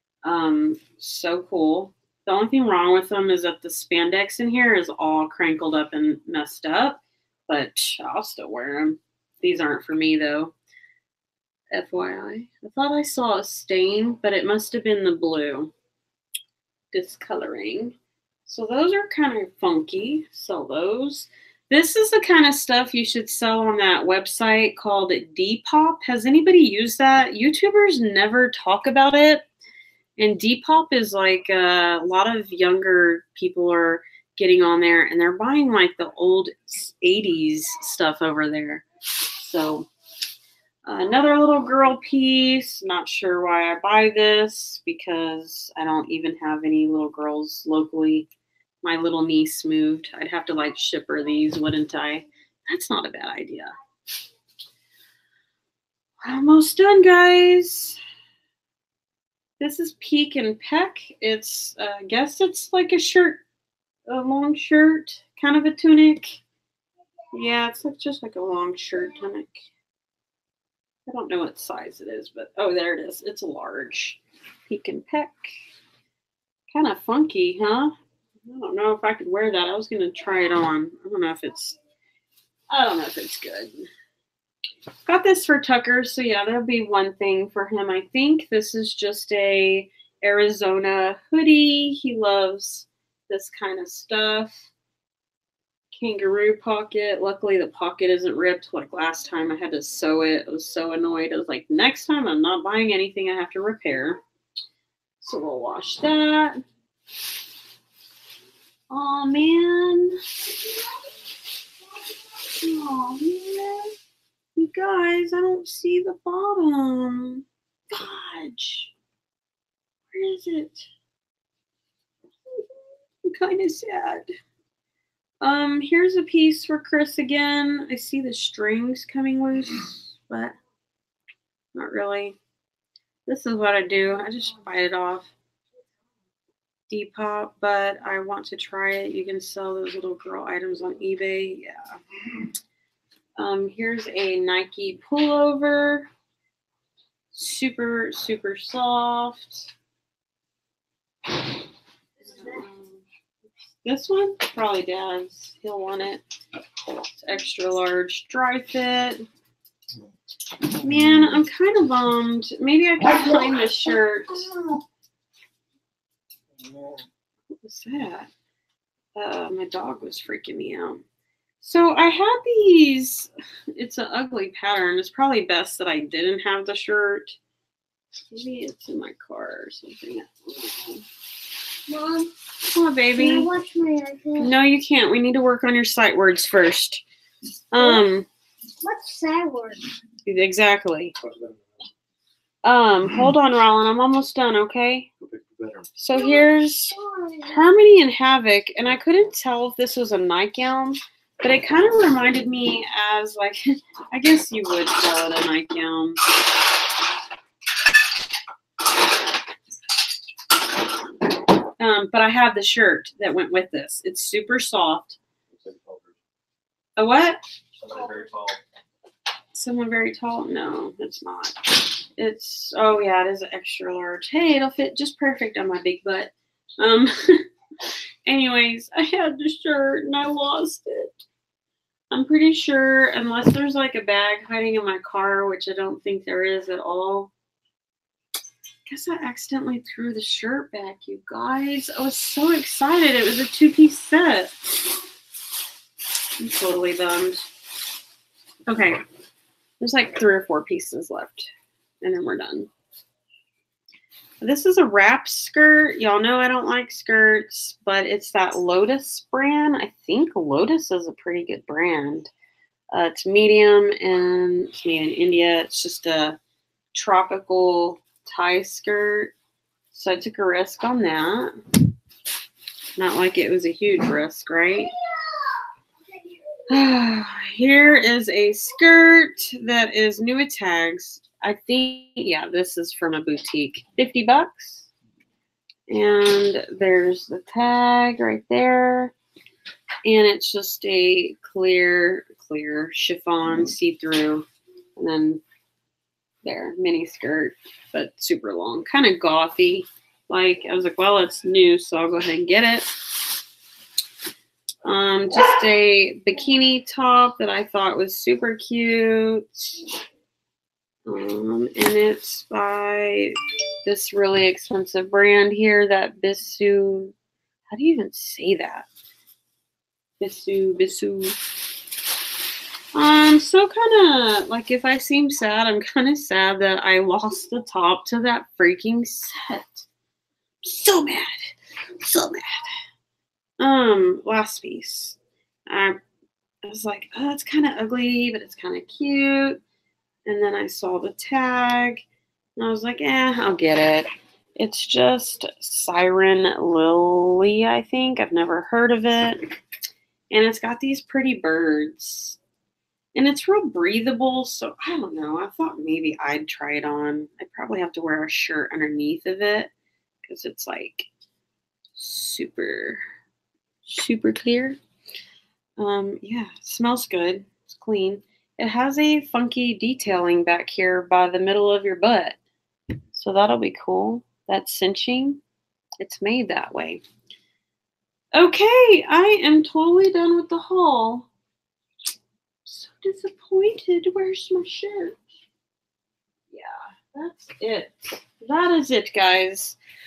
Um, so cool. The only thing wrong with them is that the spandex in here is all crinkled up and messed up, but I'll still wear them. These aren't for me though. FYI. I thought I saw a stain, but it must have been the blue discoloring. So those are kind of funky. Sell those. This is the kind of stuff you should sell on that website called Depop. Has anybody used that? YouTubers never talk about it. And Depop is like uh, a lot of younger people are getting on there and they're buying like the old 80s stuff over there. So another little girl piece. Not sure why I buy this because I don't even have any little girls locally. My little niece moved. I'd have to like ship her these, wouldn't I? That's not a bad idea. Almost done, guys. This is Peek and Peck. It's, uh, I guess it's like a shirt, a long shirt, kind of a tunic. Yeah, it's like just like a long shirt tunic. I don't know what size it is, but oh, there it is. It's a large. Peek and Peck. Kind of funky, huh? I don't know if I could wear that. I was gonna try it on. I don't know if it's. I don't know if it's good. Got this for Tucker, so yeah, that'll be one thing for him. I think this is just a Arizona hoodie. He loves this kind of stuff. Kangaroo pocket. Luckily, the pocket isn't ripped. Like last time, I had to sew it. I was so annoyed. I was like, next time, I'm not buying anything I have to repair. So we'll wash that. Oh man. Oh man. You guys, I don't see the bottom. Fudge. Where is it? I'm kind of sad. Um, here's a piece for Chris again. I see the strings coming loose, but not really. This is what I do. I just bite it off. Depop, but I want to try it. You can sell those little girl items on eBay. Yeah. Um, here's a Nike pullover. Super, super soft. This one? Probably Dad's. He'll want it. It's extra large Dri-FIT. Man, I'm kind of bummed. Maybe I can find the shirt. What was that? Uh, my dog was freaking me out. So I had these. It's an ugly pattern. It's probably best that I didn't have the shirt. Maybe it's in my car or something. Mom, Come on, baby. can I watch my iPad? No, you can't. We need to work on your sight words first. Um, What's sight words? exactly. Um, hold on, Rollin. I'm almost done, okay? Go pick the bedroom. So here's Harmony and Havoc, and I couldn't tell if this was a nightgown, but it kind of reminded me as like I guess you would call it a nightgown. Um, but I have the shirt that went with this. It's super soft. A what? Somebody very tall. Someone very tall? No, it's not. It's oh yeah, it is an extra large. Hey, it'll fit just perfect on my big butt. Um anyways, I had the shirt and I lost it. I'm pretty sure unless there's like a bag hiding in my car, which I don't think there is at all. I Guess I accidentally threw the shirt back, you guys. I was so excited. It was a two-piece set. I'm totally bummed. Okay. There's like three or four pieces left, and then we're done. This is a wrap skirt. Y'all know I don't like skirts, but it's that Lotus brand. I think Lotus is a pretty good brand. Uh, it's medium and it's made in India. It's just a tropical tie skirt. So I took a risk on that. Not like it was a huge risk, right? Here is a skirt that is new at tags. I think, yeah, this is from a boutique. 50 bucks. And there's the tag right there. And it's just a clear, clear chiffon see-through. And then there, mini skirt, but super long. Kind of gothy. Like, I was like, well, it's new, so I'll go ahead and get it. Um, just a bikini top that I thought was super cute. Um, and it's by this really expensive brand here, that Bissu. How do you even say that? Bissu, Bissu. Um, so kind of like if I seem sad, I'm kind of sad that I lost the top to that freaking set. So mad, so mad. Um, last piece. I, I was like, oh, it's kind of ugly, but it's kind of cute. And then I saw the tag, and I was like, eh, I'll get it. It's just Siren Lily, I think. I've never heard of it. And it's got these pretty birds. And it's real breathable, so I don't know. I thought maybe I'd try it on. I'd probably have to wear a shirt underneath of it because it's like super super clear. Um, yeah, smells good. It's clean. It has a funky detailing back here by the middle of your butt. So that'll be cool. That's cinching. It's made that way. Okay, I am totally done with the haul. So disappointed. Where's my shirt? Yeah, that's it. That is it, guys.